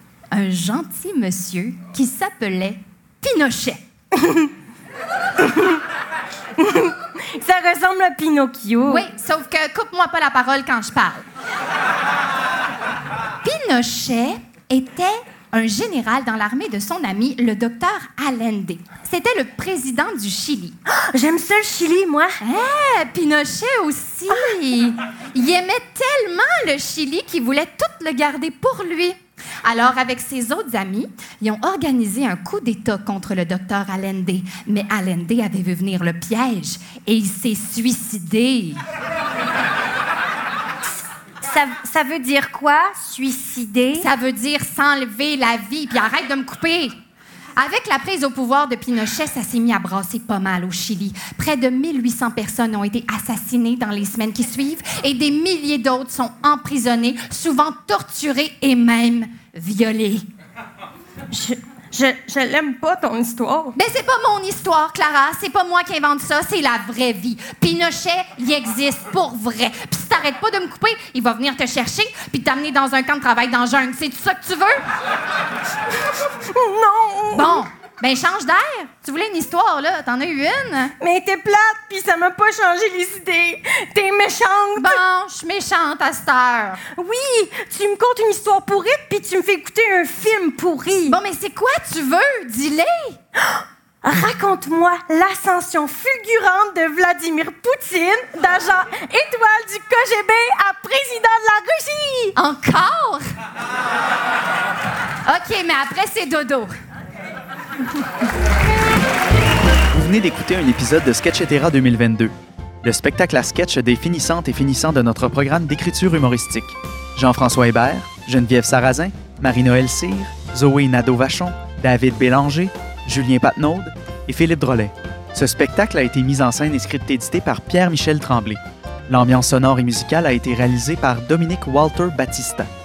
un gentil monsieur qui s'appelait Pinochet. Ça ressemble à Pinocchio. Oui, sauf que coupe-moi pas la parole quand je parle. Pinochet était un général dans l'armée de son ami, le docteur Allende. C'était le président du Chili. J'aime ça le Chili, moi. Eh, Pinochet aussi. Il aimait tellement le Chili qu'il voulait tout le garder pour lui. Alors, avec ses autres amis, ils ont organisé un coup d'État contre le docteur Allende. Mais Allende avait vu venir le piège et il s'est suicidé. Ça, ça veut dire quoi, suicider? Ça veut dire s'enlever la vie, puis arrête de me couper. Avec la prise au pouvoir de Pinochet, ça s'est mis à brasser pas mal au Chili. Près de 1800 personnes ont été assassinées dans les semaines qui suivent et des milliers d'autres sont emprisonnées, souvent torturées et même violées. Je, je, je l'aime pas, ton histoire. Mais c'est pas mon histoire, Clara. C'est pas moi qui invente ça, c'est la vraie vie. Pinochet, il existe pour vrai. Puis si t'arrêtes pas de me couper, il va venir te chercher puis t'amener dans un camp de travail dans la jungle. C'est ça que tu veux? Non! Bon, ben change d'air. Tu voulais une histoire, là. T'en as eu une? Mais t'es plate, puis ça m'a pas changé les idées. T'es méchante. Bon, je suis méchante à cette heure. Oui, tu me contes une histoire pourrie, puis tu me fais écouter un film pourri. Bon, mais c'est quoi tu veux? Dis-le! Raconte-moi l'ascension fulgurante de Vladimir Poutine, d'agent étoile du KGB à président de la Russie. Encore? OK, mais après, c'est dodo. Vous venez d'écouter un épisode de Sketchetera 2022, le spectacle à sketch des finissantes et finissants de notre programme d'écriture humoristique. Jean-François Hébert, Geneviève Sarrazin, Marie-Noël Cyr, Zoé Nadeau-Vachon, David Bélanger, Julien Patnaud et Philippe Drolet. Ce spectacle a été mis en scène et script-édité par Pierre-Michel Tremblay. L'ambiance sonore et musicale a été réalisée par Dominique Walter Battista.